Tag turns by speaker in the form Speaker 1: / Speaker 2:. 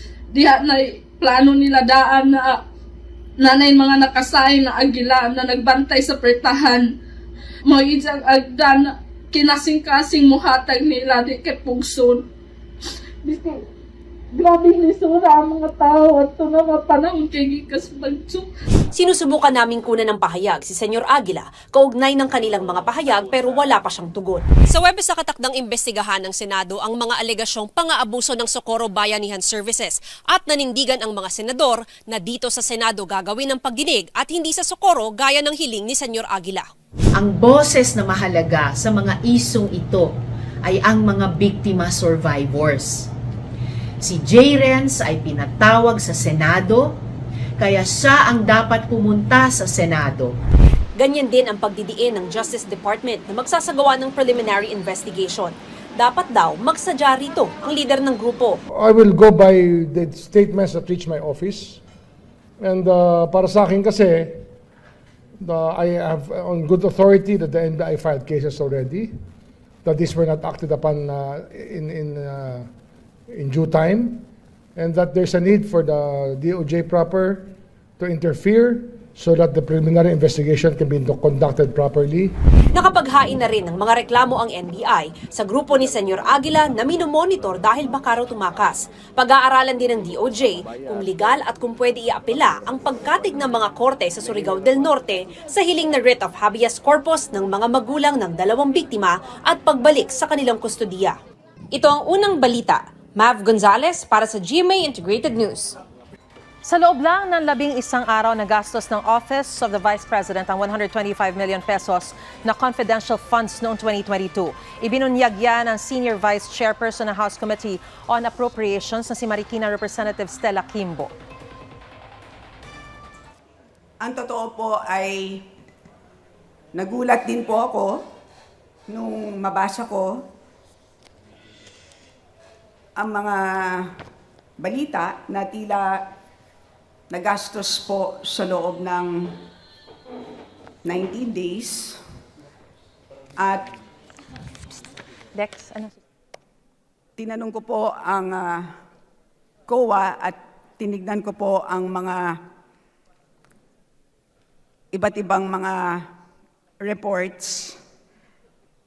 Speaker 1: Diha na plano nila daan na nanay mga nakasay na agila na nagbantay sa pertahan. Mo isang agdan kinasing-kasing muhatag nila di kay pugson. Dito, grabe ni sura ang mga tao at ito na mga panahon kay gikas bagsok.
Speaker 2: Sinusubukan naming kunan ng pahayag si Senyor Aguila kaugnay ng kanilang mga pahayag pero wala pa siyang tugon. Sa Webes sa katakdang imbestigahan ng Senado ang mga alegasyong pang-aabuso ng Socorro Bayanihan Services at nanindigan ang mga senador na dito sa Senado gagawin ang pagdinig at hindi sa Socorro gaya ng hiling ni Senyor Aguila.
Speaker 3: Ang boses na mahalaga sa mga isong ito ay ang mga biktima survivors. Si J. Renz ay pinatawag sa Senado, kaya siya ang dapat pumunta sa Senado.
Speaker 2: Ganyan din ang pagdidiin ng Justice Department na magsasagawa ng preliminary investigation. Dapat daw magsadya rito ang leader ng grupo.
Speaker 4: I will go by the statements that reach my office. And uh, para sa akin kasi, the, I have on good authority that the NBI filed cases already, that these were not acted upon uh, in, in, uh, in due time, and that there's a need for the DOJ proper to interfere so that the preliminary investigation can be conducted properly.
Speaker 2: Nakapaghain na rin ng mga reklamo ang NBI sa grupo ni Senyor Aguila na minomonitor dahil baka raw tumakas. Pag-aaralan din ng DOJ kung legal at kung pwede iapela ang pagkatig ng mga korte sa Surigao del Norte sa hiling na writ of habeas corpus ng mga magulang ng dalawang biktima at pagbalik sa kanilang kustodiya. Ito ang unang balita. Mav Gonzalez para sa GMA Integrated News.
Speaker 5: Sa loob lang ng labing isang araw na gastos ng Office of the Vice President ang 125 million pesos na confidential funds noong 2022. Ibinunyag yan ng Senior Vice Chairperson ng House Committee on Appropriations na si Marikina Representative Stella Kimbo.
Speaker 6: Ang totoo po ay nagulat din po ako nung mabasa ko ang mga balita na tila nagastos po sa loob ng 19 days at
Speaker 5: Dex, ano?
Speaker 6: tinanong ko po ang ah, COA at tinignan ko po ang mga iba't ibang mga reports.